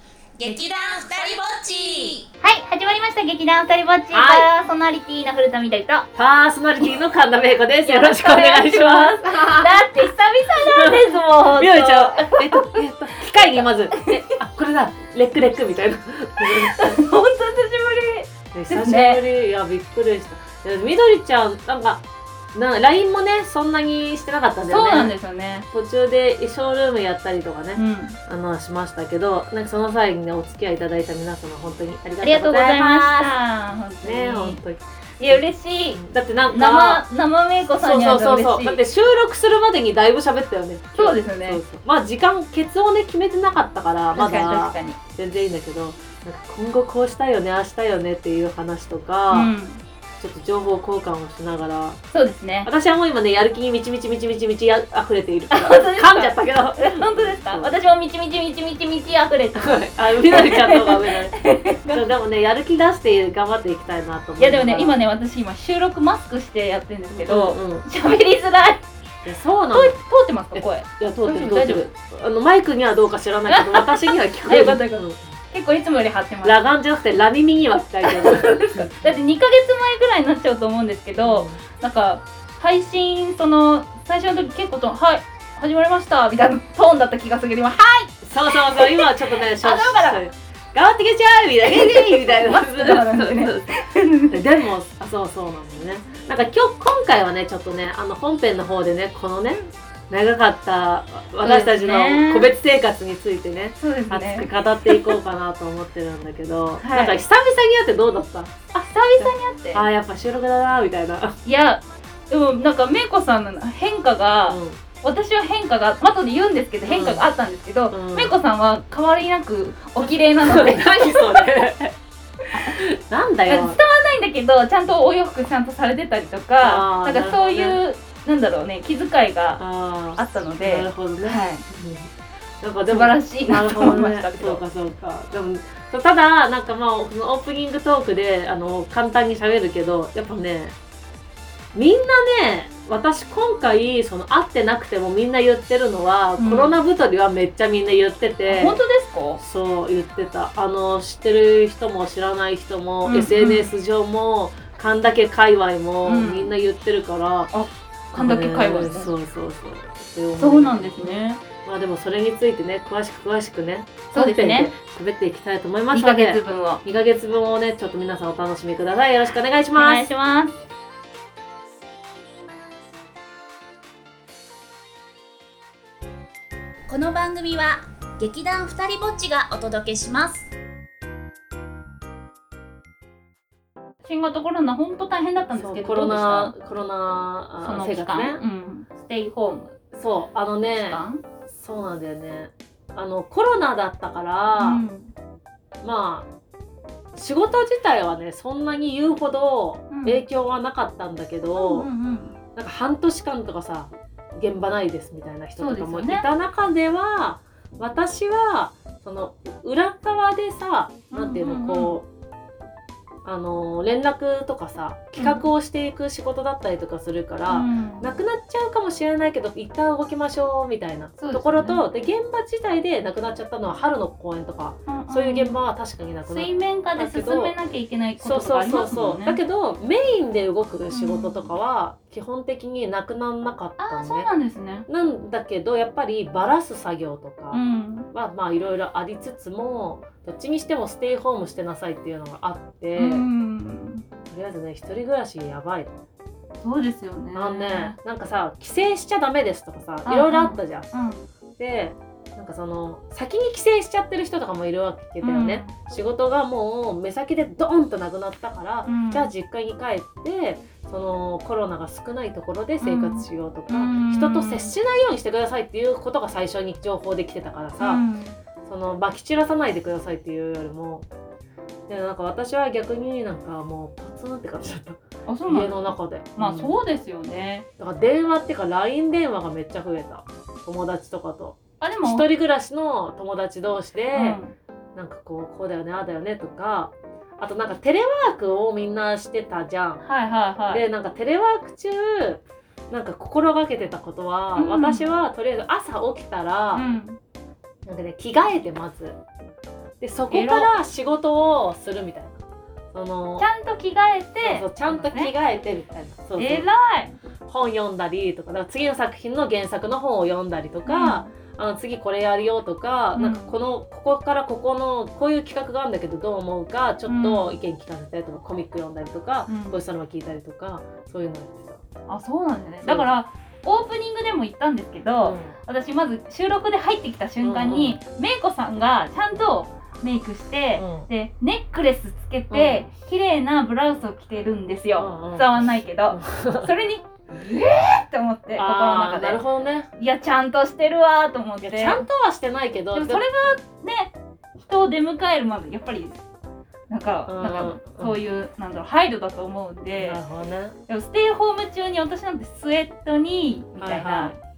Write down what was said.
劇団ふたりぼっちはい、始まりました劇団二人ぼっち、はパーソナリティの古田みどりと。だパーソナリティの神田芽子です。よろしくお願いします。って久々なんです もん。みおりちゃん。ん、えっと、えっと、機械にまず、え、あ、これだ、レックレックみたいな。本当久し久しぶり、いや、びっくりした。みどりちゃん、なんか、な、ラインもね、そんなにしてなかったんぶり。だよね。ですよね。途中でショールームやったりとかね、うん。あのしましたけど、なんかその際にねお付き合いいただいた皆様本当にあありりががととううごござざいいま。ますした。本当にね、本当に。いや嬉しい。だってなんか生生めいこさんそうにそ会ううとそう嬉そう。しだっい。て収録するまでにだいぶ喋ったよね。そうですよねそうそうまあ時間ケツをね決めてなかったからま確かに確だかに。全然いいんだけどなんか今後こうしたいよねああしたいよねっていう話とか、うん。ちょっと情報交換をしながらそうですね。私はもう今ねやる気にみちみちみちみちみちあ溢れているから本当ですか噛んじゃったけど本当ですか。そう私もみちみちみちみちみち溢れてます。あみどりちゃんの方が上だねそうでもねやる気出して頑張っていきたいなと思いやでもね今ねね私今収録マスクしてやってるんですけうんどうん喋りづらい。いやそうなの通い通ってますか声。や通ってる通っ大て丈夫るあのマイクにはどうか知らないけど私には聞こあえよかったよかるっうん結構いつもより張ってます。裸眼じゃなくてラ耳には聞こえてるだって2ヶ月前ぐらいになっちゃうと思うんですけど、なんか配信その最初の時結構と「はい始まりました」みたいなトーンだった気がするけど今「はいそうそうそう、今はちょっとね、しょあだからそう頑張ってきちゃうみたいな、イェイイェイみたいな。でも、あそうそうなんだよね。なんか今日、今回はね、ちょっとね、あの本編の方でね、このね、長かった私たちそうですのね個別生活についてね、」そうです熱ねく語っていこうかなと思ってるんだけど、いなんか久々に会ってどうだったあ久々に会ってああ、やっぱ収録だなみたいな。いやでもなんかめいこさんの変化が、う私は変化が後で言うんですけど変化があったんですけど、うんめいこさんは変わりなくお綺麗なの でん何それ なんだ伝わよん。ないんだけどちゃんとお洋服ちゃんとされてたりとかなあーんかそういうなんだろうね気遣いがあああ、ったのなでる、ほどね。はい、なんかで素も晴らしいななるとほど思いまねしたけ。ど そうかそうか。でもそうただなんかまあそのオープニングトークであの簡単に喋るけど、やっぱねみんなね私今回その会ってなくてもみんな言ってるのは、うんコロナ太りはめっちゃみんな言ってて。本当ですかそう言ってたあの知ってる人も知らない人も、うんうん SNS 上も神田家界隈も、うんみんな言ってるからあ神田家界隈ねねそうそうそうそうなんですすね。まあでもそれについてね詳しく詳しくねそうですね本編で喋っていきたいと思います2のヶで月分を。 2ヶ月分をねちょっと皆さんお楽しみくださいよろしくお願いしおま願いすします。この番組は劇団ふたりぼっちがお届けします新型コロナ本当大変だったんですそけうど、コロナどうでコロしたナそあの生期活間、ねうん、ステイホームそうあの期ね間、そうなんだよねあのコロナだったから、うんまあ仕事自体はねそんなに言うほどうん影響はなかったんだけど、うんうんなんか半年間とかさ現場ないですみたいな人とかそもうでいすよねた中では私はその裏側でさなんていうの、うんうんうんこう。あの連絡とかさ企画をしていく仕事だったりとかするから、うんなくなっちゃうかもしれないけど一旦動きましょうみたいそなうですねところとで,、現場自体でなくなっちゃったのは春の公演とか、んんそういう現場は確かになくなっ水面下で進めなきゃいけないこそうとがそあうりそまうすそもう、んだね。けどメインで動く仕事とかは基本的になくなんなかったああ、のそうね、なんですね。なんだけどやっぱりバラす作業とかうん。はまあいろいろありつつもどっちにしてもステイホームしてなさいっていうのがあって、うんとりあえずね一人暮らしやばいそうですよね。あのね、なんかさ帰省しちゃダメですとかさうんいろいろあったじゃん。うん。でなんかその先に帰省しちゃってる人とかもいるわけだよね、仕事がもう目先でドーンとなくなったから、うんじゃあ実家に帰ってそのコロナが少ないところで生活しようとか、うん人と接しないようにしてくださいっていうことが最初に情報できてたからさ、うん。そのまき散らさないでくださいっていうよりもでなんか私は逆になんかもうパツンって感じだったあ、そうな家んだ。の中で、まあ、んそうですよね。だから電話っていうか LINE 電話がめっちゃ増えた友達とかとあ、でも。一人暮らしの友達同士で、うんなんかこうこうだよねああだよねとかあとなんかテレワークをみんなしてたじゃん。はいはいはい。でなんかテレワーク中なんか心がけてたことは、うん私はとりあえず朝起きたら、うんなんかね着替えてまずでそこから仕事をするみたいなそのちゃんと着替えてそうちゃんとえ着替えてみたいなそうそうえらい本読んだりとかだから次の作品の原作の本を読んだりとか、あの次これやるよとか,、うんなんかこのここからここのこういう企画があるんだけどどう思うかちょっと意見聞かせたりとか、コミック読んだりとか、うんごちそうさま聞いたりとかそういうのやってあそうなんだよねそうだからオープニングでも言ったんですけた、ど、私まず収録で入ってきた瞬間に、メイコさんがちゃんとメイクして、うんでネックレスつけて、綺麗なブラウスを着てるんですよ、うんうん伝わんないけど、そ れにえーって思って心のあ中ーなるでほどねいやちゃんとしてるわーと思っいてやちゃんとはしてないけどでもそれがね人を出迎えるまでやっぱりなんかうんなんかそういうなんだろう配慮だと思うんででもなるほどねでもステイホーム中に私なんてスウェットにみたいな、は